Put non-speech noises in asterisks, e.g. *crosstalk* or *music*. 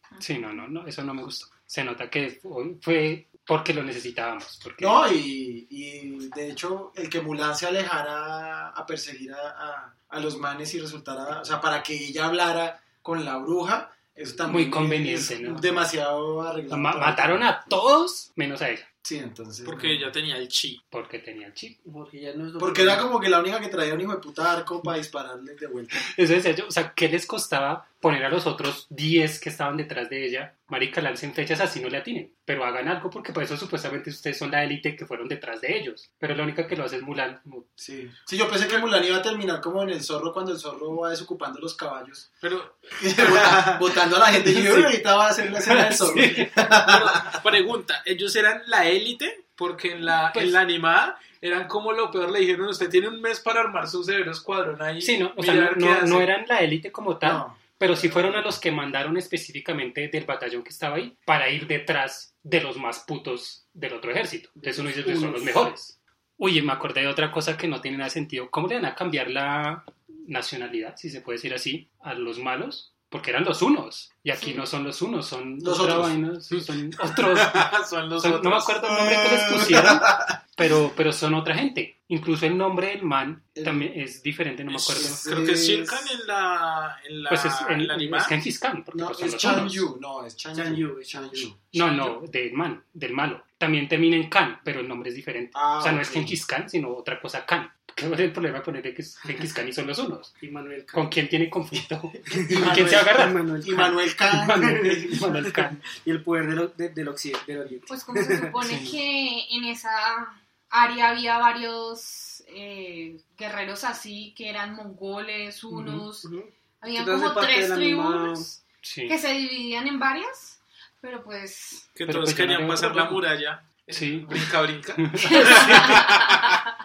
Ah. Sí, no, no, no, eso no me gustó. Se nota que fue- fue porque lo necesitábamos. Porque No, y, y de hecho, el que Mulan se alejara a perseguir a, a- a los manes y resultara, o sea, para que ella hablara con la bruja, eso también Muy conveniente, es ¿no? demasiado arreglado. ma- para- mataron a todos menos a ella. Sí, entonces. Porque ella tenía el chi. Porque tenía el chip. Porque ya no es lo Porque era como que la única que traía un hijo de puta arco para dispararle de vuelta. Eso decía yo, o sea, ¿qué les costaba poner a los otros 10 que estaban detrás de ella? Marica, lancen fechas así, no le atinen. Pero hagan algo porque para eso supuestamente ustedes son la élite que fueron detrás de ellos. Pero la única que lo hace es Mulan. como- Sí. Sí, yo pensé que Mulan iba a terminar como en el zorro cuando el zorro va desocupando los caballos, *laughs* Pero, bota- botando a la gente. Y yo Sí. ahorita va a hacer la *laughs* escena del zorro. Sí. pero, pregunta, ellos eran la élite porque en la, Pues- en la animada eran como lo peor. Le dijeron, usted tiene un mes para armarse un severo escuadrón ahí. Sí, ¿no? O sea, no, mirar qué no- no hace". eran la élite como tal, No. pero sí fueron a los que mandaron específicamente del batallón que estaba ahí para ir detrás de los más putos del otro ejército. Entonces uno dice, "Pues son los mejores. Uy, y me acordé de otra cosa que no tiene nada de sentido. ¿Cómo le van a cambiar la nacionalidad, si se puede decir así, a los malos? Porque eran los unos. Y aquí no son los unos, son Los otra otros. vaina, *laughs* son otros. *laughs* Son los Son- otros. no me acuerdo el nombre que les pusieron, pero, pero son otra gente. Incluso el nombre del man El- también es diferente, no me acuerdo. Es- Creo que es Shirkan en la, en la, Pues es en el, la es animada. Genghis Khan, porque No, pues son es los Chan unos. Yu, no, es Chan Chan Yu. Yu, es Chan Yu. No, no, del man, del malo. También termina en Khan, pero el nombre es diferente. Ah, o sea, no es ok. Genghis Khan, sino otra cosa Khan. *laughs* ¿Qué es el problema de ponerle que es Genghis Khan y son los unos? Y Manuel ¿Con quién tiene conflicto? *laughs* *laughs* ¿Y quién se va a agarrar? Manuel Y Manuel *laughs* Khan. Manuel- Manuel Khan. Y el poder del, de- del occidente, del oriente. Pues como se supone que en esa área había varios eh, guerreros así, que eran mongoles, unos, Ujú. habían Entonces, como parte de tres la misma- tribus Sí. que se dividían en varias, pero pues... Que Pero todos pues yo no querían veo pasar problema. la muralla. Sí. Brinca, brinca.